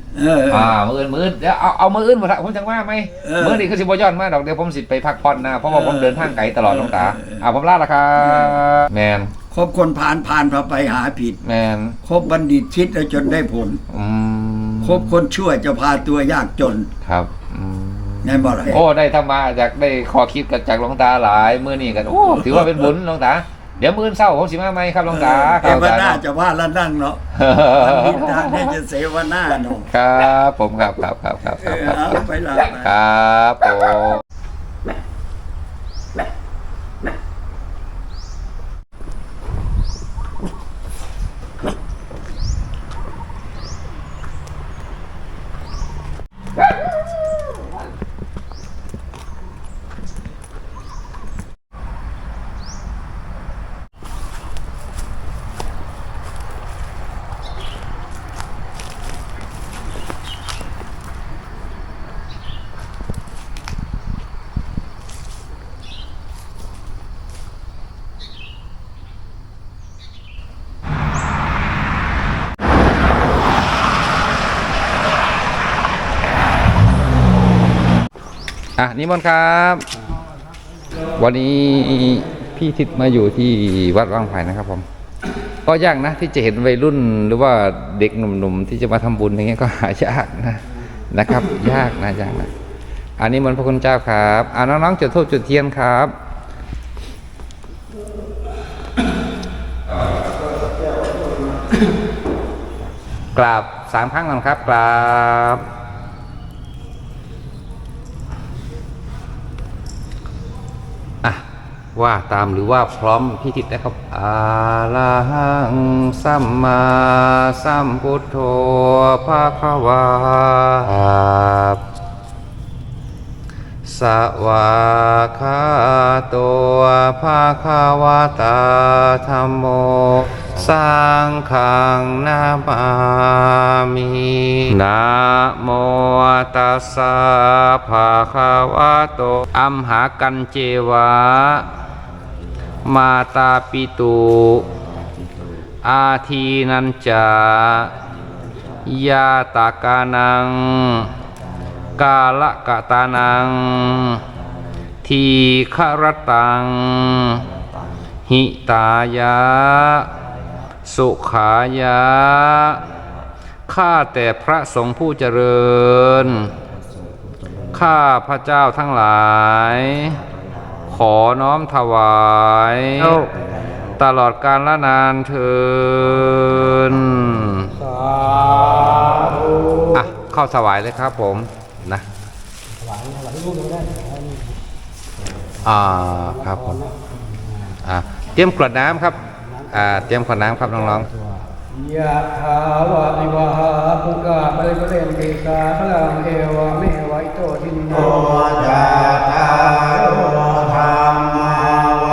เออำอ่ามืออื่นมืออื่นเดี๋ยวเอาเอามืออื่นมาละผมจังว่าไหมเออมือนี้คือสิบย้อนมาดอกเดี๋ยวผมสิไปพักผ่อนนะเพราะว่าเออผมเดินทางไกลตลอดหลวงตาเออเออ อ่าผมลาละครับแมนคบคนผ่านผ่านพาไปหาผิด แมนคบบัณฑิตชิดแล้วจนได้ผล อืมคบคนชั่วจะพาตัวยากจน ครับ อืมไงบ่ล่ะโอ้ได้ธรรมะจากได้ขอคิดกันจากหลวงตาหลายมือนี่กันโอ้ถือว่าเป็นบุญหลวงตา เดี๋ยวมืออนเศร้าผมสิมาไหมครับหลวงตาคเทรับวหลวงนาตาจะว่าละนั่งเนาะบัณฑิตทานให้จะเสวนาเนาะครับผมครับครับครับครับเอครับอครับ เอาไปละครับผม อะนิมนต์ครับ วันนี้พี่ทิศมาอยู่ที่วัดวังไผ่นะครับผมก็ยากนะที่จะเห็นวัยรุ่นหรือว่าเด็กหนุ่มๆที่จะมาทำบุญอย่างเงี้ยก็หายากนะนะครับ ยากนะยากนะอันนี้มันต์พระคุณเจ้าครับอ่าน้องๆจุดธูปจุดเทียนครับกราบสามครั้งก่อนครับกราบ อะ ว่าตามหรือว่าพร้อมพิธีนะครับอาลาหังสัมมาสัมพุทโธภาควาสวาคาโตัวภาควาตาธรรมโม สังขังนามามินะโมตัสสะภะคะวะโต อัมหากันเจวะ มาตาปิตุ อาทีนันจายาตากานัง กาละกะตานัง ทีฆรตัง หิตายะ สุขายะ ข้าแต่พระสงฆ์ผู้เจริญ ข้าพระเจ้าทั้งหลาย ขอน้อมถวาย ตลอดกาลละนานเทินอะ เข้าถวายเลยครับผมนะอ่าครับผมอ่าเตรียมขวดน้ำครับ อ่าเตรียมขวดน้ำครับน้องยะถาวะิวหภูกาปริกเรมปิกาพลังเอวะเมวะอิโตทินโนจาตาโ